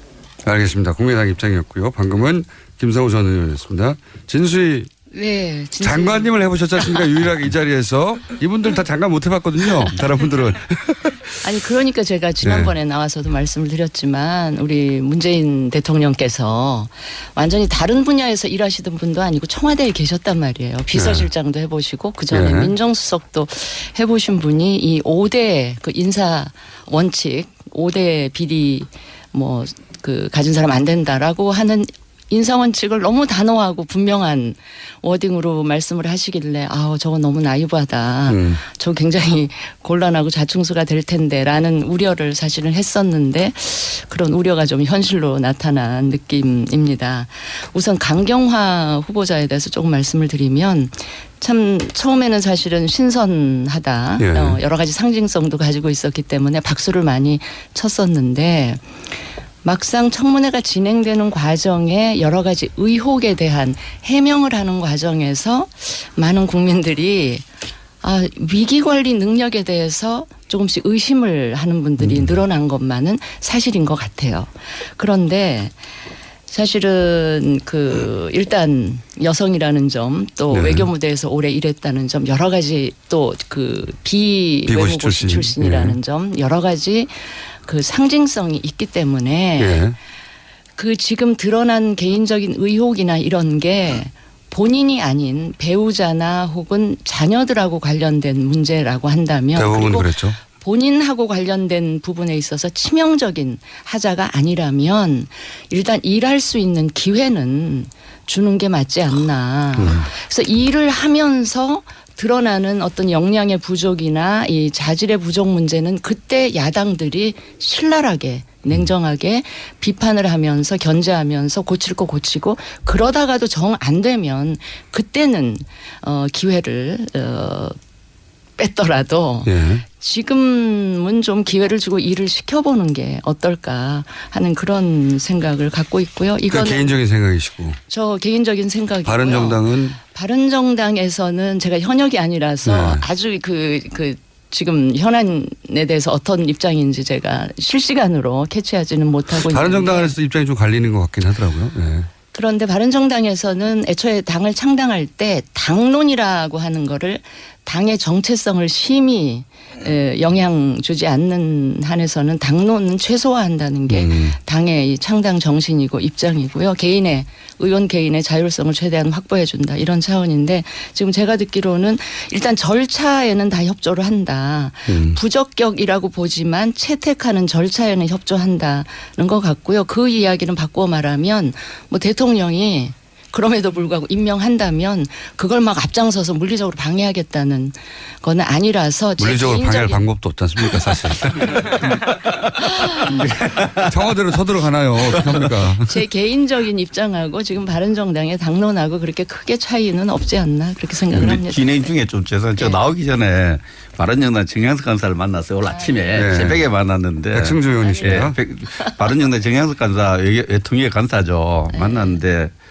알겠습니다. 국민의당 입장이었고요. 방금은 김성우 전 의원이었습니다. 진수희 네, 진짜 장관님을 해보셨지 않습니까? 유일하게 이 자리에서. 이분들 다 장관 못 해봤거든요. 다른 분들은. 아니 그러니까 제가 지난번에 나와서도 말씀을 드렸지만 우리 문재인 대통령께서 완전히 다른 분야에서 일하시던 분도 아니고 청와대에 계셨단 말이에요. 비서실장도 해보시고 그 전에 네. 민정수석도 해보신 분이 이 5대 그 인사 원칙 5대 비리 뭐 그 가진 사람 안 된다라고 하는 인사 원칙을 너무 단호하고 분명한 워딩으로 말씀을 하시길래 아우 저거 너무 나이브하다. 음. 저 굉장히 곤란하고 자충수가 될 텐데라는 우려를 사실은 했었는데 그런 우려가 좀 현실로 나타난 느낌입니다. 우선 강경화 후보자에 대해서 조금 말씀을 드리면 참 처음에는 사실은 신선하다. 예. 어, 여러 가지 상징성도 가지고 있었기 때문에 박수를 많이 쳤었는데 막상 청문회가 진행되는 과정에 여러 가지 의혹에 대한 해명을 하는 과정에서 많은 국민들이 아, 위기 관리 능력에 대해서 조금씩 의심을 하는 분들이 늘어난 것만은 사실인 것 같아요. 그런데 사실은 그 일단 여성이라는 점 또 네. 외교 무대에서 오래 일했다는 점 여러 가지 또 그 비외무고시 출신. 출신이라는 예. 점 여러 가지 그 상징성이 있기 때문에 예. 그 지금 드러난 개인적인 의혹이나 이런 게 본인이 아닌 배우자나 혹은 자녀들하고 관련된 문제라고 한다면 대부분 그랬죠. 본인하고 관련된 부분에 있어서 치명적인 하자가 아니라면 일단 일할 수 있는 기회는 주는 게 맞지 않나. 그래서 일을 하면서 드러나는 어떤 역량의 부족이나 이 자질의 부족 문제는 그때 야당들이 신랄하게 냉정하게 비판을 하면서 견제하면서 고칠 거 고치고 그러다가도 정 안 되면 그때는 어 기회를 어 뺐더라도 예. 지금은 좀 기회를 주고 일을 시켜보는 게 어떨까 하는 그런 생각을 갖고 있고요. 그 이거는 개인적인 생각이시고. 저 개인적인 생각이고요. 바른정당은 바른정당에서는 제가 현역이 아니라서 네. 아주 그, 그 지금 현안에 대해서 어떤 입장인지 제가 실시간으로 캐치하지는 못하고 있는데 바른정당에서 입장이 좀 갈리는 것 같긴 하더라고요. 예. 그런데 바른정당에서는 애초에 당을 창당할 때 당론이라고 하는 거를 당의 정체성을 심히 에, 영향 주지 않는 한에서는 당론은 최소화한다는 게 음. 당의 이 창당 정신이고 입장이고요. 개인의 의원 개인의 자율성을 최대한 확보해 준다 이런 차원인데 지금 제가 듣기로는 일단 절차에는 다 협조를 한다. 음. 부적격이라고 보지만 채택하는 절차에는 협조한다는 것 같고요. 그 이야기는 바꾸어 말하면 뭐 대통령이 그럼에도 불구하고 임명한다면 그걸 막 앞장서서 물리적으로 방해하겠다는 거는 아니라서 제 물리적으로 방해할 방법도 없지 않습니까 사실. 청와대로 쳐들어가나요? 어떡합니까? 제 개인적인 입장하고 지금 바른정당의 당론하고 그렇게 크게 차이는 없지 않나 그렇게 생각을 합니다. 진행 중에 좀 죄송한 제가 네. 나오기 전에 바른정당 정양석 간사를 만났어요. 오늘 아침에 네. 새벽에 만났는데 백승주 의원이십니다. 예, 백- 바른정당 정양석 간사 외- 외통위의 간사죠. 네. 만났는데